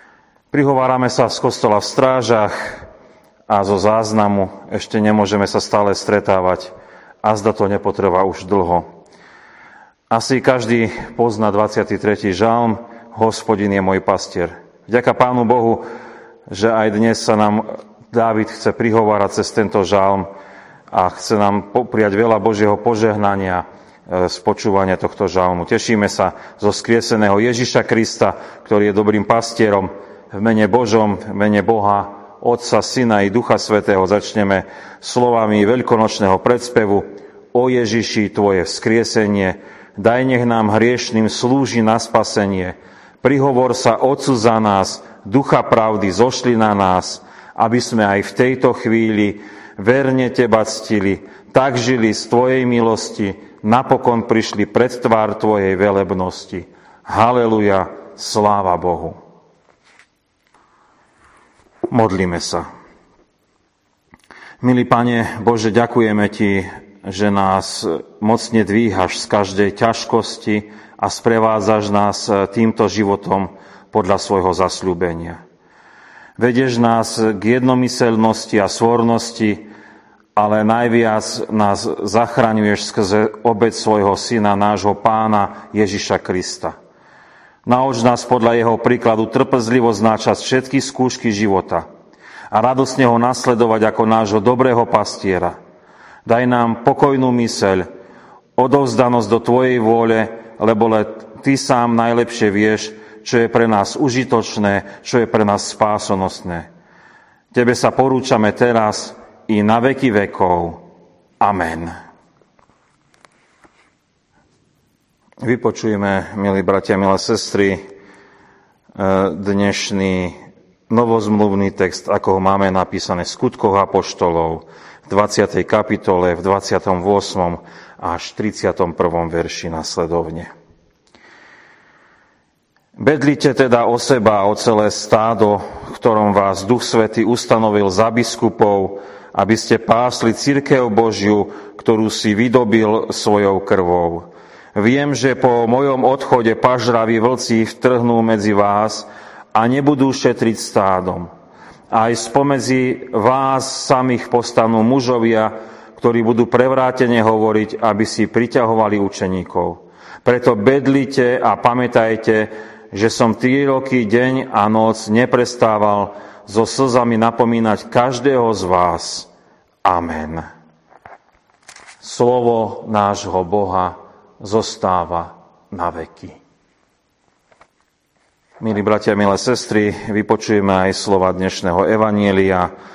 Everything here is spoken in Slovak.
Prihovárame sa z kostola v strážach a zo záznamu. Ešte nemôžeme sa stále stretávať a zda to nepotrvá už dlho. Asi každý pozná 23. žalm Hospodin je môj pastier. Vďaka Pánu Bohu, že aj dnes sa nám Dávid chce prihovárať cez tento žalm, a chce nám prijať veľa Božieho požehnania e, z počúvania tohto žalmu. Tešíme sa zo skrieseného Ježiša Krista, ktorý je dobrým pastierom. V mene Božom, v mene Boha, Otca, Syna i Ducha Svetého začneme slovami veľkonočného predspevu O Ježiši, Tvoje vzkriesenie, daj nech nám hriešným slúži na spasenie. Prihovor sa Otcu za nás, Ducha pravdy zošli na nás, aby sme aj v tejto chvíli verne teba ctili, tak žili z tvojej milosti, napokon prišli pred tvár tvojej velebnosti. Haleluja, sláva Bohu. Modlíme sa. Milý Pane Bože, ďakujeme Ti, že nás mocne dvíhaš z každej ťažkosti a sprevádzaš nás týmto životom podľa svojho zasľúbenia. Vedeš nás k jednomyselnosti a svornosti, ale najviac nás zachraňuješ skrze obec svojho syna, nášho pána Ježiša Krista. Nauč nás podľa jeho príkladu trpezlivo znáčať všetky skúšky života a radosne ho nasledovať ako nášho dobrého pastiera. Daj nám pokojnú myseľ, odovzdanosť do Tvojej vôle, lebo le Ty sám najlepšie vieš, čo je pre nás užitočné, čo je pre nás spásonosné. Tebe sa porúčame teraz, i na veky vekov. Amen. Vypočujeme, milí bratia, milé sestry, e, dnešný novozmluvný text, ako ho máme napísané v skutkoch apoštolov v 20. kapitole, v 28. až 31. verši nasledovne. Bedlite teda o seba a o celé stádo, v ktorom vás Duch Svety ustanovil za biskupov, aby ste pásli církev Božiu, ktorú si vydobil svojou krvou. Viem, že po mojom odchode pažraví vlci vtrhnú medzi vás a nebudú šetriť stádom. Aj spomedzi vás samých postanú mužovia, ktorí budú prevrátene hovoriť, aby si priťahovali učeníkov. Preto bedlite a pamätajte, že som tri roky deň a noc neprestával so slzami napomínať každého z vás. Amen. Slovo nášho Boha zostáva na veky. Milí bratia, milé sestry, vypočujeme aj slova dnešného Evanielia.